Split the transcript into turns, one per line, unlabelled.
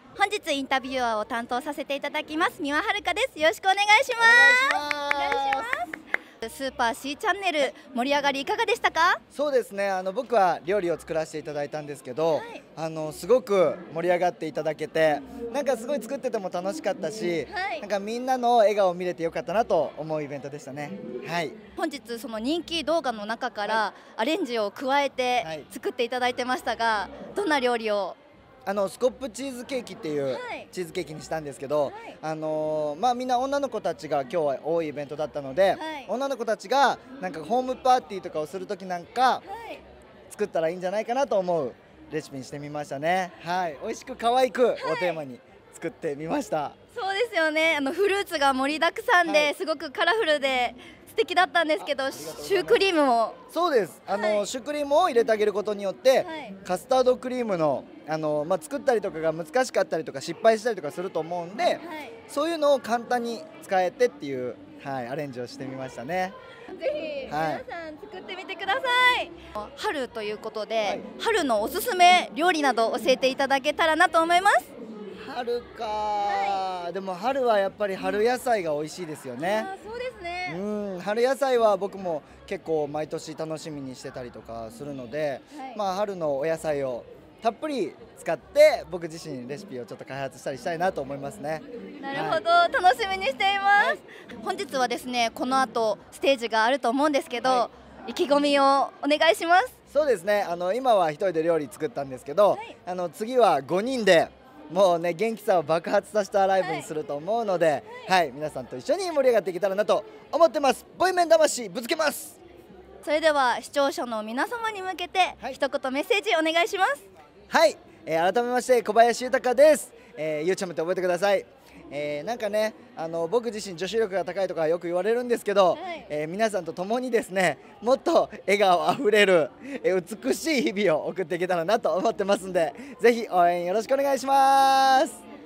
本日インタビュアーを担当させていただきます三輪遥です。よろしくお願いします。お願いしますスーパー C チャンネル盛り上がりいかがでしたか？
そうですね。あの僕は料理を作らせていただいたんですけど、はい、あのすごく盛り上がっていただけてなんかすごい作ってても楽しかったし、はい、なんかみんなの笑顔を見れてよかったなと思うイベントでしたね。はい。
本日その人気動画の中からアレンジを加えて作っていただいてましたが、どんな料理を
あのスコップチーズケーキっていうチーズケーキにしたんですけど、はい、あのー、まあ、みんな女の子たちが今日は多いイベントだったので、はい、女の子たちがなんかホームパーティーとかをする時なんか作ったらいいんじゃないかなと思うレシピにしてみましたね。はい。美味しく可愛くをテーマに作ってみました、
そうですよね。あのフルーツが盛りだくさんで、すごくカラフルで素敵だったんですけどシュークリームも
そうです。あの、はい、シュークリームを入れてあげることによって、はい、カスタードクリームのあの、まあ、作ったりとかが難しかったりとか失敗したりとかすると思うんで、はい、そういうのを簡単に使えてっていう、はい、アレンジをしてみましたね。
ぜひ皆さん作ってみてください、春ということで、春のおすすめ料理など教えていただけたらなと思います
春か、はい、でも春はやっぱり春野菜が美味しいですよね。
そうですね。
うん、春野菜は僕も結構毎年楽しみにしてたりとかするので、はい、まあ春のお野菜をたっぷり使って僕自身レシピをちょっと開発したりしたいなと思いますね。
なるほど、はい、楽しみにしています、はい、本日はですねこの後ステージがあると思うんですけど、意気込みをお願いします。
そうですね。あの今は一人で料理作ったんですけど、あの次は5人でもうね元気さを爆発させたライブにすると思うので、はい、はい、皆さんと一緒に盛り上がっていけたらなと思ってます。ボイメン魂ぶつけます。
それでは視聴者の皆様に向けて、はい、一言メッセージお願いします。
はい、えー、改めまして小林豊です、えー、ゆうちゃんもって覚えてください。えー、なんかねあの僕自身女子力が高いとかよく言われるんですけど、はい、えー、皆さんと共にですねもっと笑顔あふれる、えー、美しい日々を送っていけたらなと思ってますんでぜひ応援よろしくお願いします。